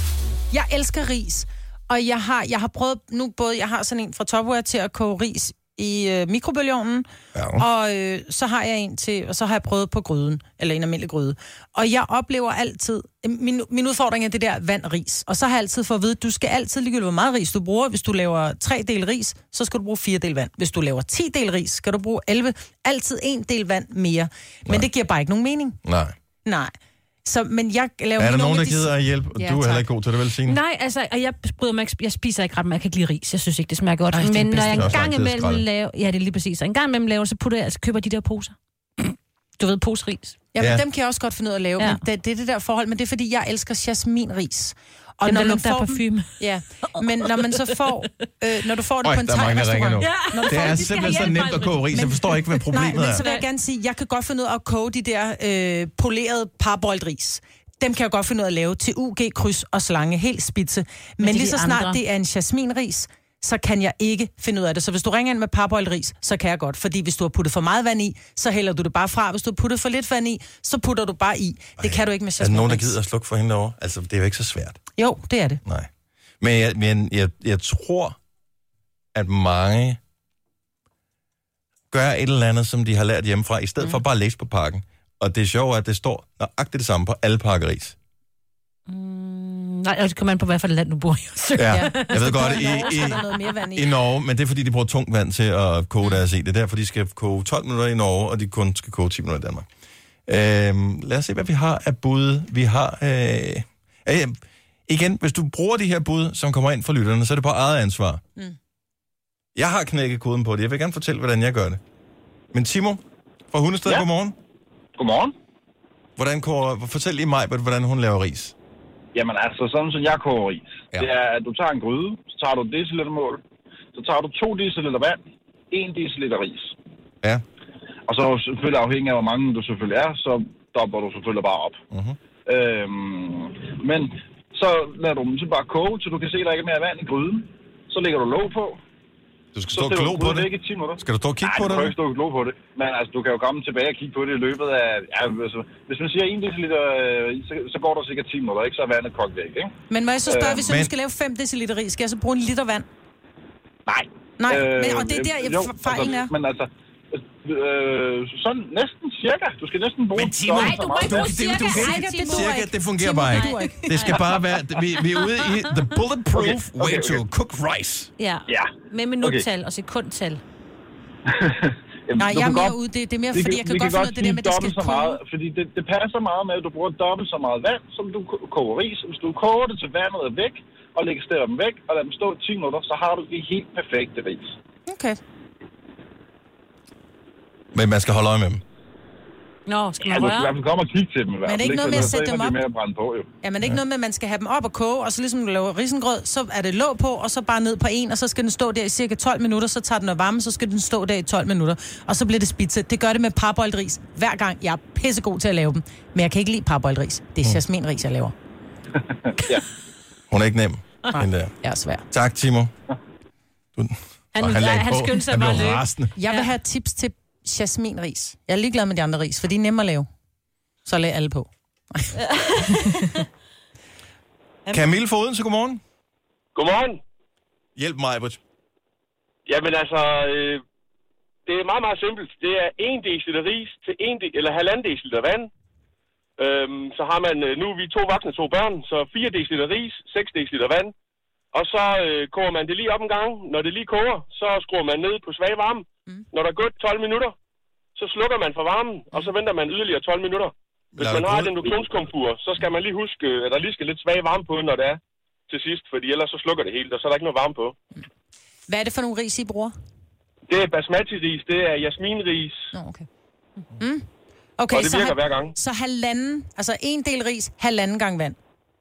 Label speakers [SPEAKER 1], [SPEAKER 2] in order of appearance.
[SPEAKER 1] Jeg elsker ris, og jeg har, jeg har prøvet nu både, jeg har sådan en fra Topware til at koge ris i øh, mikrobølgeovnen,
[SPEAKER 2] Ja.
[SPEAKER 1] og øh, så har jeg en til, og så har jeg prøvet på gryden, eller en almindelig gryde. Og jeg oplever altid, øh, min, min udfordring er det der vand ris, og så har jeg altid fået at vide, du skal altid ligegyldigt, hvor meget ris du bruger. Hvis du laver tre del ris, så skal du bruge fire del vand. Hvis du laver 10 del ris, skal du bruge 11, altid en del vand mere. Men det giver bare ikke nogen mening.
[SPEAKER 2] Nej.
[SPEAKER 1] Nej. Så, men jeg laver
[SPEAKER 2] Er der
[SPEAKER 1] mine
[SPEAKER 2] nogen,
[SPEAKER 1] ovne,
[SPEAKER 2] der
[SPEAKER 1] de-
[SPEAKER 2] gider at hjælpe? Ja,
[SPEAKER 3] Ja,
[SPEAKER 2] du er heller
[SPEAKER 3] tak.
[SPEAKER 2] ikke god til det, vel, Signe?
[SPEAKER 3] Nej, altså, og jeg bryder mig ikke, jeg spiser ikke ret meget, jeg kan ikke lide ris, jeg synes ikke, det smager godt.
[SPEAKER 1] Ej,
[SPEAKER 3] Ej,
[SPEAKER 1] det er
[SPEAKER 3] men
[SPEAKER 1] det
[SPEAKER 3] når
[SPEAKER 1] bedste.
[SPEAKER 2] Det er
[SPEAKER 3] jeg en
[SPEAKER 2] også
[SPEAKER 3] gang
[SPEAKER 2] lang tid at
[SPEAKER 3] imellem laver, ja, det er lige præcis, og en gang imellem laver, så putter jeg, altså, køber de der poser. Du ved, poseris.
[SPEAKER 1] Ja, men
[SPEAKER 2] Ja.
[SPEAKER 1] dem kan jeg også godt finde ud af at lave, ja.
[SPEAKER 3] Ja.
[SPEAKER 1] men det, det er det der forhold, men det er fordi, jeg elsker jasminris. Og
[SPEAKER 3] Og når der lugter af
[SPEAKER 1] får dem,
[SPEAKER 3] parfume.
[SPEAKER 1] ja, men når man så får, øh, når du får det
[SPEAKER 2] Øj,
[SPEAKER 1] på en
[SPEAKER 2] der er mange, der ringer nu.
[SPEAKER 1] thai-restaurant,
[SPEAKER 3] Ja.
[SPEAKER 2] Det er
[SPEAKER 3] Folk, de skal
[SPEAKER 2] simpelthen
[SPEAKER 3] have
[SPEAKER 2] så
[SPEAKER 3] hjælp,
[SPEAKER 2] nemt at koge ris. Jeg forstår ikke, hvad
[SPEAKER 1] Nej,
[SPEAKER 2] problemet
[SPEAKER 1] men
[SPEAKER 2] er.
[SPEAKER 1] så vil jeg gerne sige, jeg kan godt finde ud af at koge de der øh, polerede parboiled ris. Dem kan jeg godt finde ud af at lave til UG, kryds og slange, helt spidse. Men,
[SPEAKER 3] det er
[SPEAKER 1] lige så
[SPEAKER 3] de
[SPEAKER 1] snart
[SPEAKER 3] andre.
[SPEAKER 1] det er en jasminris, så kan jeg ikke finde ud af det. Så hvis du ringer ind med parboiled ris, så kan jeg godt. Fordi hvis du har puttet for meget vand i, så hælder du det bare fra. Hvis du har puttet for lidt vand i, så putter du bare i. Det kan du ikke med
[SPEAKER 2] Er der
[SPEAKER 1] jasminris.
[SPEAKER 2] nogen, der gider at slukke for hende derovre? Altså, det er jo ikke så svært.
[SPEAKER 1] Jo, det er det.
[SPEAKER 2] Nej. Men jeg, men jeg, jeg tror, at mange gør et eller andet, som de har lært hjemmefra, i stedet mm. for bare at læse på pakken. Og det sjove er, at det står nøjagtigt det samme på alle pakker ris.
[SPEAKER 3] Mm, Nej, altså, kommer man på, hvad for et land du bor i.
[SPEAKER 2] Ja,
[SPEAKER 1] Hvis
[SPEAKER 2] jeg ved
[SPEAKER 1] det
[SPEAKER 2] godt,
[SPEAKER 1] koger
[SPEAKER 2] i,
[SPEAKER 1] i Norge, så er der noget mere vand
[SPEAKER 2] i,
[SPEAKER 1] i.
[SPEAKER 2] i Norge, men det er fordi, de bruger tungt vand til at koge deres i. Det er derfor, de skal koge 12 minutter i Norge, og de kun skal koge 10 minutter i Danmark. Øhm, lad os se, hvad vi har af bud. Vi har... Øh, øh, igen, hvis du bruger de her bud, som kommer ind fra lytterne, så er det på eget ansvar. Mm. Jeg har knækket koden på det. Jeg vil gerne fortælle, hvordan jeg gør det. Men Timo fra Hundested, ja.
[SPEAKER 4] Ja.
[SPEAKER 2] godmorgen.
[SPEAKER 4] Godmorgen.
[SPEAKER 2] Hvordan koger, fortæl lige mig, hvordan hun laver ris.
[SPEAKER 4] Jamen altså, sådan som jeg koger ris,
[SPEAKER 2] Ja.
[SPEAKER 4] ja. det er, at du tager en gryde, så tager du et decilitermål, så tager du to deciliter vand, en deciliter ris.
[SPEAKER 2] Ja,
[SPEAKER 4] Og så selvfølgelig afhængig af, hvor mange du selvfølgelig er, så dopper du selvfølgelig bare op.
[SPEAKER 2] Mhm.
[SPEAKER 4] Øhm, men så lader du dem så bare koge, så du kan se, at der ikke er mere vand i gryden. Så lægger du låg på,
[SPEAKER 2] du skal
[SPEAKER 4] så
[SPEAKER 2] stå og
[SPEAKER 4] stiller
[SPEAKER 2] glo
[SPEAKER 4] du
[SPEAKER 2] på
[SPEAKER 4] gryden væk
[SPEAKER 2] det.
[SPEAKER 4] i 10 minutter.
[SPEAKER 2] Skal du stå og kigge
[SPEAKER 4] Ej,
[SPEAKER 2] på
[SPEAKER 4] du
[SPEAKER 2] det?
[SPEAKER 4] kan jo ikke stå og glo på det. Men altså, du kan jo komme tilbage og kigge på det i løbet af... Ja, altså, hvis man siger 1 deciliter, øh, så, så går der cirka 10 minutter, ikke? Så er vandet kogt væk, ikke?
[SPEAKER 1] Men må jeg så spørge,
[SPEAKER 4] Øh,
[SPEAKER 1] hvis jeg
[SPEAKER 2] men-
[SPEAKER 1] nu skal lave 5 deciliter ris, skal jeg så bruge en liter vand?
[SPEAKER 4] Nej. Øh,
[SPEAKER 1] Nej, men- og det er der, jeg- f- fejlen er.
[SPEAKER 4] Altså, men altså, øh, sådan næsten cirka. Du skal næsten bruge...
[SPEAKER 2] Men Timo,
[SPEAKER 4] dobbelt
[SPEAKER 3] Nej,
[SPEAKER 4] så
[SPEAKER 3] du må
[SPEAKER 4] meget
[SPEAKER 3] ikke bruge
[SPEAKER 4] vand.
[SPEAKER 3] cirka.
[SPEAKER 1] du kan
[SPEAKER 3] Ej,
[SPEAKER 1] ikke.
[SPEAKER 3] Timo.
[SPEAKER 1] Det duer
[SPEAKER 2] Cirka,
[SPEAKER 1] ikke.
[SPEAKER 2] det fungerer
[SPEAKER 1] Timo,
[SPEAKER 2] bare
[SPEAKER 1] det
[SPEAKER 2] ikke.
[SPEAKER 1] duer ikke.
[SPEAKER 2] Det skal bare være, vi, vi er ude i the bulletproof
[SPEAKER 4] Okay, okay,
[SPEAKER 2] way to
[SPEAKER 4] okay.
[SPEAKER 2] cook rice.
[SPEAKER 3] Ja.
[SPEAKER 4] Ja.
[SPEAKER 3] Med minuttal og sekundtal.
[SPEAKER 4] Jamen,
[SPEAKER 1] Nej,
[SPEAKER 4] du
[SPEAKER 1] jeg er
[SPEAKER 4] kan
[SPEAKER 1] mere
[SPEAKER 4] godt-
[SPEAKER 1] ude. Det, det er mere,
[SPEAKER 4] vi
[SPEAKER 1] fordi
[SPEAKER 4] kan-
[SPEAKER 1] jeg kan
[SPEAKER 4] vi
[SPEAKER 1] godt finde ud af det der
[SPEAKER 4] sige
[SPEAKER 1] med, at det skal
[SPEAKER 4] dobbelt så meget, fordi det, det passer meget med, at du bruger dobbelt så meget vand, som du ko- koger ris. Hvis du koger det til vandet er væk, og lægger stiller dem væk, og lader dem stå i 10 minutter, så har du det helt perfekte ris.
[SPEAKER 1] Okay.
[SPEAKER 2] Men man skal holde øje med dem.
[SPEAKER 3] Nå, skal
[SPEAKER 4] Ja,
[SPEAKER 3] man
[SPEAKER 4] du skal i hvert
[SPEAKER 3] røre?
[SPEAKER 4] fald komme og kigge til Altså, dem i hvert
[SPEAKER 1] Men er det
[SPEAKER 4] fald,
[SPEAKER 1] ikke noget
[SPEAKER 4] Så-
[SPEAKER 1] med at
[SPEAKER 4] så
[SPEAKER 1] sætte dem
[SPEAKER 4] ender de
[SPEAKER 1] op?
[SPEAKER 4] med at brænde på, jo.
[SPEAKER 1] Er man ikke noget med, at man skal have dem op og koge, og så ligesom du laver risengrød, så er det låg på, og så bare ned på en, og så skal den stå der i cirka 12 minutter, så tager den noget varme, så skal den stå der i 12 minutter, og så bliver det spidse. Det gør det med parboiled ris hver gang. Jeg er pissegod til at lave dem, men jeg kan ikke lide parboiled ris. Det er
[SPEAKER 5] Mm.
[SPEAKER 1] jasminris, jeg laver.
[SPEAKER 2] Hun er ikke nem. hende der.
[SPEAKER 1] Jeg er svær.
[SPEAKER 2] Tak, Timo. Du,
[SPEAKER 3] Han-
[SPEAKER 2] Ej,
[SPEAKER 3] ja,
[SPEAKER 2] lagde
[SPEAKER 3] han
[SPEAKER 2] på.
[SPEAKER 3] skyndte sig
[SPEAKER 2] han
[SPEAKER 3] bare
[SPEAKER 2] blev
[SPEAKER 3] at løbe.
[SPEAKER 2] rasende.
[SPEAKER 1] Jeg vil have tips til jasminris. Jeg er ligeglad med de andre ris, for de er nemme at lave. Så lag alle på.
[SPEAKER 2] Camille fra Odense, godmorgen.
[SPEAKER 5] Godmorgen.
[SPEAKER 2] Hjælp mig, Britt.
[SPEAKER 5] Jamen altså, øh, det er meget, meget simpelt. Det er 1 dl ris til 1 de, eller 1,5 dl vand. Øhm, så har man, øh, nu er vi to voksne og to børn, så 4 dl ris, 6 dl vand. Og så øh, koger man det lige op en gang. Når det lige koger, så skruer man ned på svag varme. Mm. Når der er gået 12 minutter, så slukker man for varmen, og så venter man yderligere 12 minutter. Hvis
[SPEAKER 2] Lader
[SPEAKER 5] man
[SPEAKER 2] du
[SPEAKER 5] har
[SPEAKER 2] gryde-
[SPEAKER 5] et induktionskomfur, så skal man lige huske, øh, at der lige skal lidt svag varme på, når det er til sidst, fordi ellers så slukker det helt, og så er der ikke noget varme på.
[SPEAKER 1] Hvad er det for nogle ris, I bruger?
[SPEAKER 5] Det er basmati-ris, det er jasminris,
[SPEAKER 1] Nå, okay. Mm. Okay,
[SPEAKER 5] og det
[SPEAKER 1] så,
[SPEAKER 5] virker
[SPEAKER 1] hal-
[SPEAKER 5] hver gang.
[SPEAKER 1] så halvanden, altså en del ris, halvanden gang vand.